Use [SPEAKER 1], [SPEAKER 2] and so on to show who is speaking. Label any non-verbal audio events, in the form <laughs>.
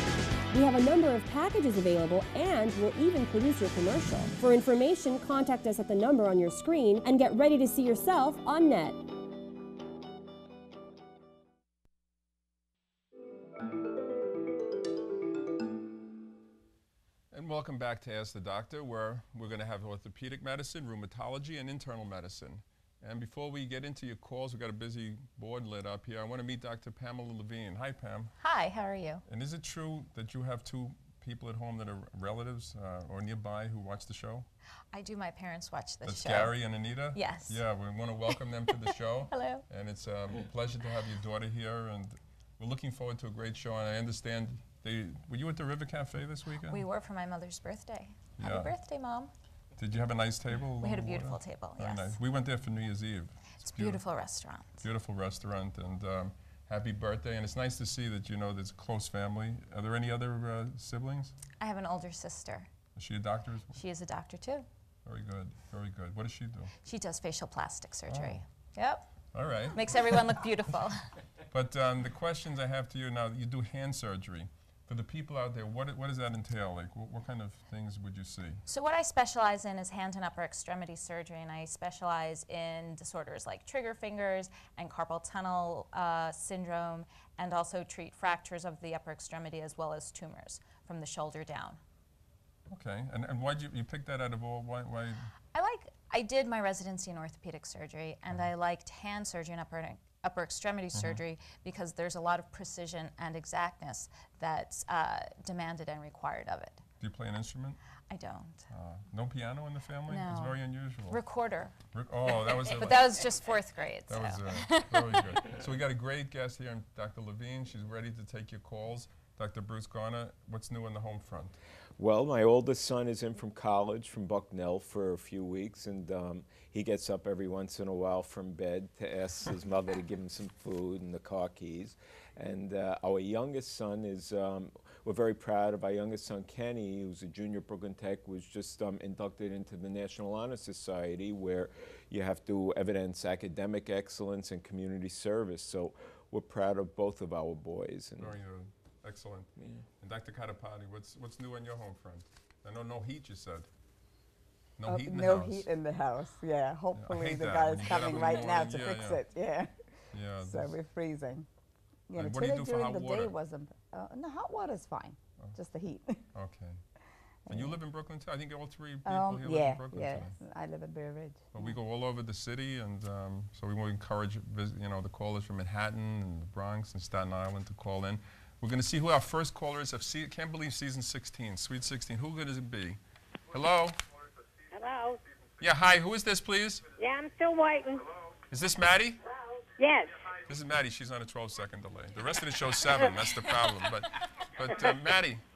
[SPEAKER 1] We have a number of packages available and we'll even produce your commercial. For information, contact us at the number on your screen and get ready to see yourself on net.
[SPEAKER 2] Welcome back to Ask the Doctor, where we're going to have orthopedic medicine, rheumatology, and internal medicine. And before we get into your calls, we've got a busy board lit up here. I want to meet Dr. Pamela Levine. Hi, Pam.
[SPEAKER 3] Hi, how are you?
[SPEAKER 2] And is it true that you have two people at home that are relatives uh, or nearby who watch the show?
[SPEAKER 3] I do. My parents watch the
[SPEAKER 2] That's
[SPEAKER 3] show.
[SPEAKER 2] Gary and Anita?
[SPEAKER 3] Yes.
[SPEAKER 2] Yeah, we want to welcome them to the show. <laughs>
[SPEAKER 3] Hello.
[SPEAKER 2] And it's a pleasure to have your daughter here, and we're looking forward to a great show. And I understand, they, were you at the River Cafe this weekend?
[SPEAKER 3] We were for my mother's birthday.
[SPEAKER 2] Yeah.
[SPEAKER 3] Happy birthday, Mom.
[SPEAKER 2] Did you have a nice table?
[SPEAKER 3] We had a beautiful
[SPEAKER 2] water?
[SPEAKER 3] table,
[SPEAKER 2] Very
[SPEAKER 3] yes.
[SPEAKER 2] nice. We went there for New Year's Eve.
[SPEAKER 3] It's a beautiful restaurant.
[SPEAKER 2] Beautiful restaurant, and um, happy birthday. And it's nice to see that you know there's a close family. Are there any other uh, siblings?
[SPEAKER 3] I have an older sister.
[SPEAKER 2] Is she a doctor as well?
[SPEAKER 3] She is a doctor too.
[SPEAKER 2] Very good, very good. What does she do?
[SPEAKER 3] She does facial plastic surgery.
[SPEAKER 2] Oh.
[SPEAKER 3] Yep.
[SPEAKER 2] All right.
[SPEAKER 3] Makes everyone look beautiful. <laughs>
[SPEAKER 2] But um, the questions I have to you now, you do hand surgery. For the people out there, what, what does that entail? Like, what, what kind of things would you see?
[SPEAKER 3] So what I specialize in is hand and upper extremity surgery, and I specialize in disorders like trigger fingers and carpal tunnel uh, syndrome, and also treat fractures of the upper extremity as well as tumors from the shoulder down.
[SPEAKER 2] Okay, and, and why did you, you pick that out of all, why, why,
[SPEAKER 3] I like. I did my residency in orthopedic surgery, and I liked hand surgery and upper upper extremity surgery because there's a lot of precision and exactness that's uh, demanded and required of it.
[SPEAKER 2] do you play an instrument?
[SPEAKER 3] I don't.
[SPEAKER 2] Uh, no piano in the family? It's very unusual.
[SPEAKER 3] Recorder,
[SPEAKER 2] Rick- oh, that was <laughs>
[SPEAKER 3] but that was just fourth grade.
[SPEAKER 2] That
[SPEAKER 3] so.
[SPEAKER 2] was uh, very good. <laughs> So we got a great guest here, Dr. Levine. She's ready to take your calls. Dr. Bruce Garner, what's new on the home front?
[SPEAKER 4] Well, my oldest son is in from college, from Bucknell, for a few weeks, and um, he gets up every once in a while from bed to ask his mother to give him some food and the car keys. And uh, our youngest son is, um, we're very proud of our youngest son, Kenny, who's a junior at Brooklyn Tech, was just um, inducted into the National Honor Society, where you have to evidence academic excellence and community service. So we're proud of both of our boys. And
[SPEAKER 2] Very good. Excellent. And Dr. Katapati, what's, what's new on your home front? I know no heat, you said. No
[SPEAKER 5] Uh,
[SPEAKER 2] heat in the
[SPEAKER 5] no
[SPEAKER 2] house.
[SPEAKER 5] No heat in the house. Yeah, hopefully
[SPEAKER 2] hate
[SPEAKER 5] the
[SPEAKER 2] that
[SPEAKER 5] guy
[SPEAKER 2] when
[SPEAKER 5] is
[SPEAKER 2] you get up
[SPEAKER 5] coming
[SPEAKER 2] in the
[SPEAKER 5] right now to
[SPEAKER 2] Yeah,
[SPEAKER 5] fix
[SPEAKER 2] yeah.
[SPEAKER 5] it. Yeah.
[SPEAKER 2] yeah.
[SPEAKER 5] So we're freezing. You know,
[SPEAKER 2] And what do you
[SPEAKER 5] today
[SPEAKER 2] do for
[SPEAKER 5] during
[SPEAKER 2] hot
[SPEAKER 5] the
[SPEAKER 2] water?
[SPEAKER 5] day wasn't. Uh, no, hot water is fine.
[SPEAKER 2] Oh.
[SPEAKER 5] Just the heat. <laughs>
[SPEAKER 2] okay. And you live in Brooklyn too? I think all three people
[SPEAKER 5] um,
[SPEAKER 2] here live in Brooklyn
[SPEAKER 5] yeah.
[SPEAKER 2] today.
[SPEAKER 5] I live in Bay Ridge.
[SPEAKER 2] But we go all over the city, and um, so we want to encourage vis- you know the callers from Manhattan and the Bronx and Staten Island to call in. We're going to see who our first caller is. I can't believe season 16, Sweet 16. Who could it be? Hello.
[SPEAKER 6] Hello.
[SPEAKER 2] Yeah. Hi. Who is this, please?
[SPEAKER 6] Yeah, I'm still waiting.
[SPEAKER 2] Is this Maddie?
[SPEAKER 6] Yes.
[SPEAKER 2] This is Maddie. She's on a 12-second delay. The rest of the show's seven. That's the problem. But, but uh, Maddie,